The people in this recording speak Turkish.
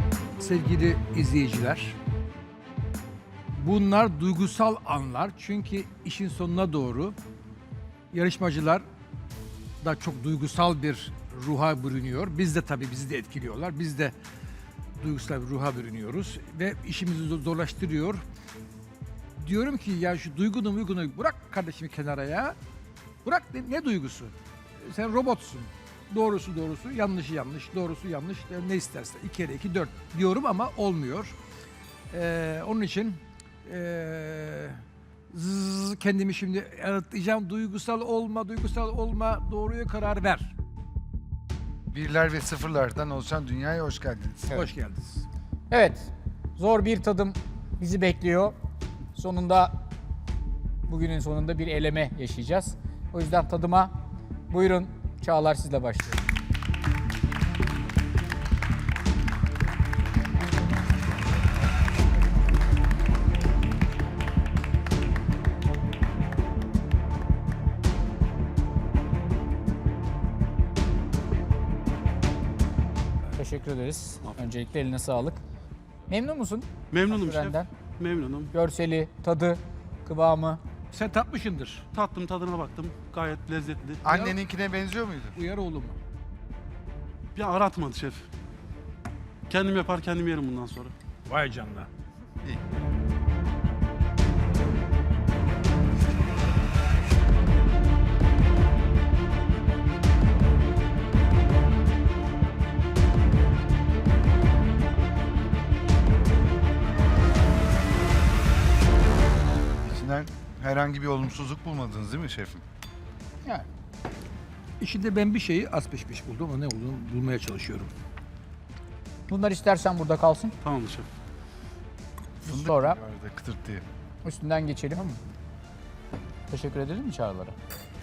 sevgili izleyiciler, bunlar duygusal anlar çünkü işin sonuna doğru yarışmacılar da çok duygusal bir ruha bürünüyor. Biz de tabii bizi de etkiliyorlar. Biz de duygusal bir ruha bürünüyoruz ve işimizi zor- zorlaştırıyor. Diyorum ki ya şu duygunu muygunu bırak kardeşimi kenara ya. Bırak ne, ne duygusu? Sen robotsun. Doğrusu doğrusu, yanlışı yanlış, doğrusu yanlış. e, Ne istersen. İki kere iki dört diyorum ama olmuyor. Ee, onun için ee, zzz, kendimi şimdi yanıtlayacağım. Duygusal olma, duygusal olma. Doğruya karar ver. Birler ve sıfırlardan oluşan dünyaya hoş geldiniz. Evet. Hoş geldiniz. Evet, zor bir tadım bizi bekliyor. Sonunda, bugünün sonunda bir eleme yaşayacağız. O yüzden tadıma buyurun Çağlar sizle başlıyor. Teşekkür ederiz. Öncelikle eline sağlık. Memnun musun? Memnunum şef. Benden. Memnunum. Görseli, tadı, kıvamı. Sen tatmışındır. Tattım tadına baktım. Gayet lezzetli. Anneninkine benziyor muydu? Uyar oğlum. Bir aratmadı şef. Kendim yapar kendim yerim bundan sonra. Vay canına. İyi. Herhangi bir olumsuzluk bulmadınız değil mi şefim? Yani İçinde ben bir şeyi az pişmiş buldum ama ne olduğunu bulmaya çalışıyorum. bunlar istersen burada kalsın. Tamamdır şef. Fındık Sonra- vardı, kıtırt diye. Üstünden geçelim. Teşekkür edelim mi Çağlar'a?